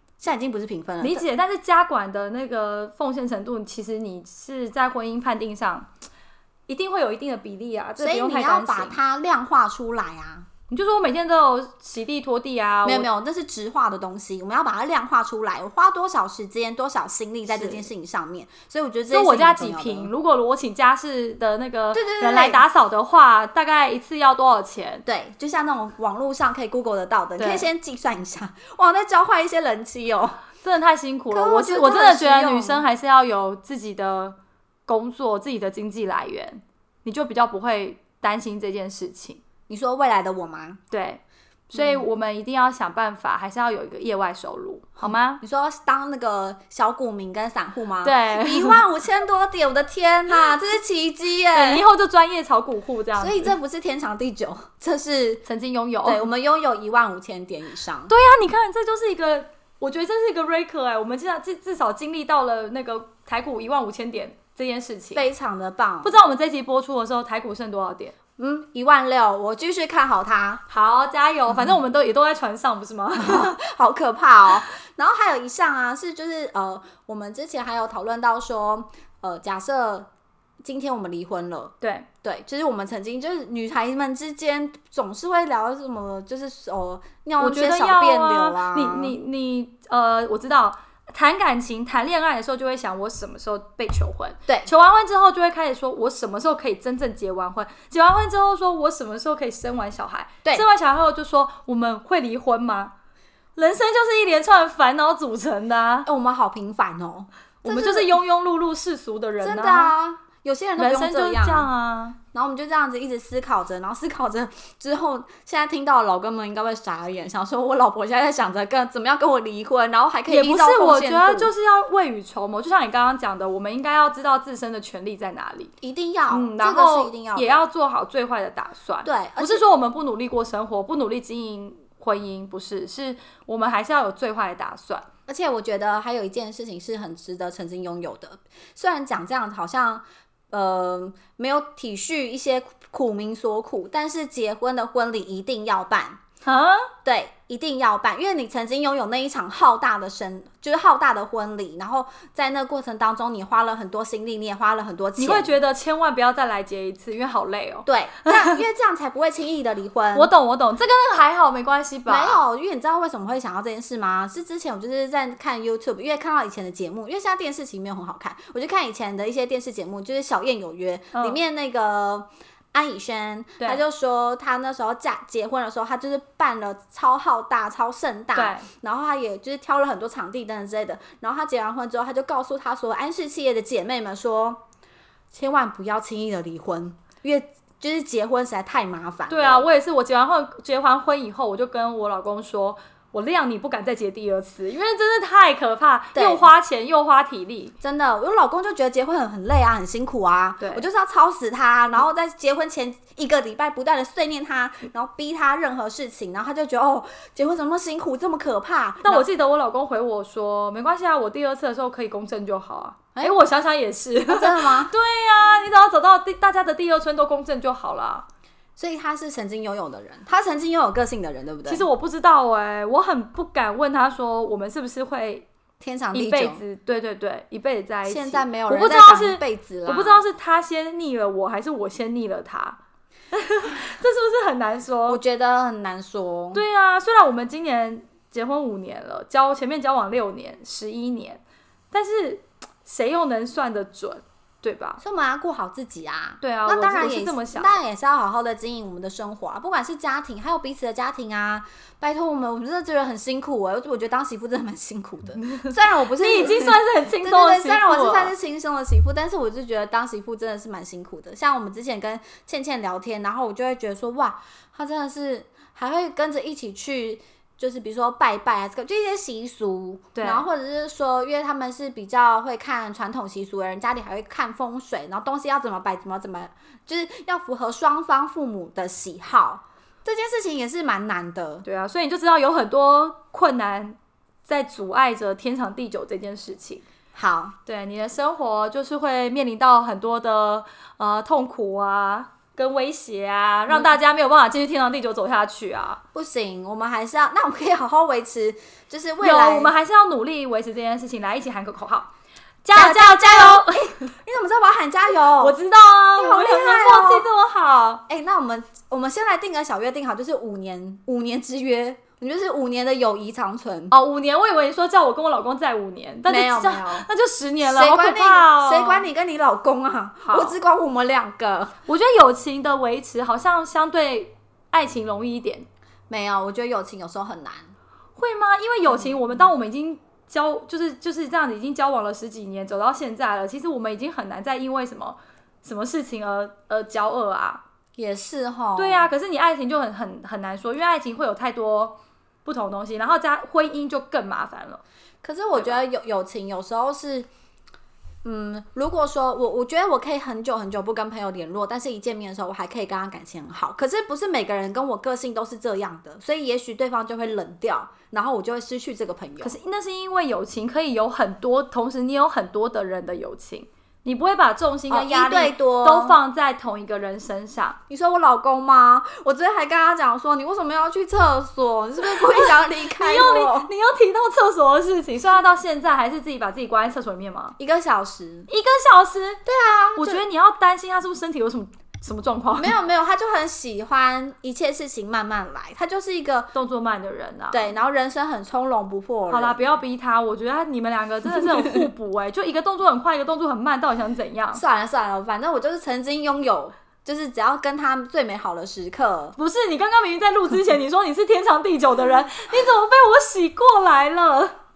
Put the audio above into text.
现在已经不是平分了，理嗯对解，但是家管的那个奉献程度，其实你是在婚姻判定上一定会有一定的比例啊，这所不以用你太要担把心。它量化出来啊。你就说我每天都有洗地拖地啊，没有我没有，那是直化的东西，我们要把它量化出来。我花多少时间、多少心力在这是件事情上面，所以我觉得这就件我事情家很几重要的平，，如果我请家事的那个对对对人对来打扫的话，大概一次要多少钱？对，就像那种网络上可以 Google 得到的，你可对以先计算一下。 哇，在交换一些人气哦。真的太辛苦了。可是我我觉是得我这真的很觉得实女用生还是要有自己的工作、自己的经济来源，你就比较不会担心这件事情。你说未来的我吗？对，所嗯以我们一定要想办法，还是要有一个业外收入，好吗？你说当那个小股民跟散户吗？，对，一万五千多点，我的天哪，这 是奇迹对你以耶！后就专业炒股户这样子。所以这不是天长地久， 这是曾经拥有，对我们拥有一万五千点以上。对呀、啊你看，这就是一个，我觉得这是一个 breaker 哎、我们现在至至少经历到了那个台股一万五千点这件事情。非常的棒不，知道我们这集播出的时候，台股剩多少点？嗯，一万六，我继续看好它， 好，加油！反正我们都也都在船上，不是吗？ 好可怕哦。然后还有一项啊，是就是呃，我们之前还有讨论到说，呃，假设今天我们离婚了，对，对，就是我们曾经就是女孩们之间总是会聊什么，就是哦尿我一觉些得要小便流啊，你你你你，呃，我知道。谈感情、谈恋爱的时候，就会想我什么时候被求婚。对求完婚之后，就会开始说我什么时候可以真正结完婚。结完婚之后，说我什么时候可以生完小孩。对生完小孩后就说我们会离婚吗？人生就是一连串烦恼组成的、啊，哎、我们好平凡哦，我们就是庸庸碌碌世俗的人、啊，真的啊，有些人都不人用生就是这这样，样啊。然后我们就这样子一直思考着，然后思考着之后，现在听到的老哥们应该会傻眼，想说我老婆现在在想着跟怎么样跟我离婚，然后还可以也不依是照，我奉觉献得度就是要未雨绸缪，就像你刚刚讲的，我们应该要知道自身的权利在哪里，一定要，嗯，这然个是后一定要的，也要做好最坏的打算。对，而不且是说我们不努力过生活，不努力经营婚姻，不是，是我们还是要有最坏的打算。而且我觉得还有一件事情是很值得曾经拥有的，虽然讲这样好像呃没有体恤一些苦民所苦，但是结婚的婚礼一定要办。啊，对，一定要办，因为你曾经拥有那一场浩大的生，就是浩大的婚礼，然后在那过程当中，你花了很多心力，你也花了很多钱，你会觉得千万不要再来结一次，因为好累哦。对，那因为这样才不会轻易的离 婚。我懂，我懂，这跟那个还好没关系吧？嗯没有，因为你知道为什么会想到这件事吗？是之前我就是在看 YouTube，因为看到以前的节目，因为现在电视其实没有很好看，我就看以前的一些电视节目，就是《小燕有约》嗯里面那个。安以轩，对他就说他那时候嫁结婚的时候，他就是办了超浩大、超盛大对，然后他也就是挑了很多场地等等之类的。然后他结完婚之后，他就告诉他所有安氏企业的姐妹们说，千万不要轻易的离婚，因为就是结婚实在太麻烦了。对啊，我也是。我结完婚，结完婚以后，我就跟我老公说，我谅你不敢再结第二次，因为真的太可怕，对又花钱又花体力。真的，我老公就觉得结婚很很累啊，很辛苦啊。对我就是要操死他，然后在结婚前一个礼拜不断的碎念他，然后逼他任何事情，然后他就觉得哦，结婚怎么那么辛苦，这么可怕。但然我后记得我老公回我说，没关系啊，我第二次的时候可以公证就好啊。哎哎、我想想也 是， 对真的吗？呀、你只要找到第大家的第二春都公证就好啦。所以他是曾经拥有的人，他曾经拥有个性的人，对不对？其实我不知道哎、我很不敢问他说，我们是不是会天长一地辈久，子？对对对，一辈子在一起。现在没有我人不知在道长是辈子啦，我不知道是他先腻了我，还是我先腻了他， 这是不是很难我说？觉得很难说。对啊，虽然我们今年结婚五年了，交前面交往六年、十一年，但是谁又能算得准，对吧？所以我们要顾好自己啊。对啊那我当是然我是也这么想当然也是要好好的经营我们的生活啊，不管是家庭，还有彼此的家庭啊。拜托我们，我们真的觉得很辛苦哎、我我觉得当媳妇真的蛮辛苦 的。虽然我不是你已经算是很对轻对松的对，媳妇哦虽然我是算了是。轻松的媳妇，但是我就觉得当媳妇真的是蛮辛苦的。像我们之前跟倩倩聊天，然后我就会觉得说，哇，她真的是还会跟着一起去。就是比如说拜拜啊，这个就一些习俗，对然后或者是说，因为他们是比较会看传统习俗的人，家里还会看风水，然后东西要怎么摆，怎么怎么，就是要符合双方父母的喜好，这件事情也是蛮难的。对啊，所以你就知道有很多困难在阻碍着天长地久这件事情。好，对，你的生活就是会面临到很多的呃痛苦啊，跟威胁啊，让大家没有办法继续天长地久走下去啊。不行，我们还是要，那我们可以好好维持，就是未有，来我们还是要努力维持这件事情。来，一起喊个口号，加加油油加油加油！你怎么知道我要喊加油？我知道啊，你好我厉两个害默哦契这么好。哎、那我们我们先来定个小约定好，就是五年五年之约，我们就是五年的友谊长存。哦，五年，我以为你说叫我跟我老公再五年，但是没有这没有那就十年了，谁好可管你？怕哦！谁管？你跟你老公啊？好我只管我们两个。我觉得友情的维持好像相对爱情容易一点，没有，我觉得友情有时候很难。会吗？因为友情，我们当我们已经交，就是就是这样子，已经交往了十几年，走到现在了，其实我们已经很难再因为什么什么事情而而交恶啊。也是哈。对、呀、可是你爱情就很很很难说，因为爱情会有太多不同的东西，然后加婚姻就更麻烦了。可是我觉得友友情有时候是，嗯，如果说我我觉得我可以很久很久不跟朋友联络，但是一见面的时候我还可以跟他感情很好。可是不是每个人跟我个性都是这样的，所以也许对方就会冷掉，然后我就会失去这个朋友可。是那是因为友情可以有很多，同时你有很多的人的友情，你不会把重心哦跟一压力对多都放在同一个人身上。你说我老公吗？我昨天还跟他讲说，你为什么要去厕所？你是不是故意想要离开 你又我？你你又提到厕所的事情，所以他到现在还是自己把自己关在厕所里面吗？一个小时，一个小时？对啊，我就觉得你要担心他是不是身体有什么什么状况，没有没有，他就很喜欢一切事情慢慢来，他就是一个动作慢的人啊。。对，然后人生很从容不迫的人。好啦，不要逼他。我觉得你们两个真的是很互补哎、就一个动作很快，一个动作很慢，到底想怎样？算了算了，反正我就是曾经拥有，就是只要跟他们最美好的时刻。不是，你刚刚明明在录之前，你说你是天长地久的人，你怎么被我洗过来了？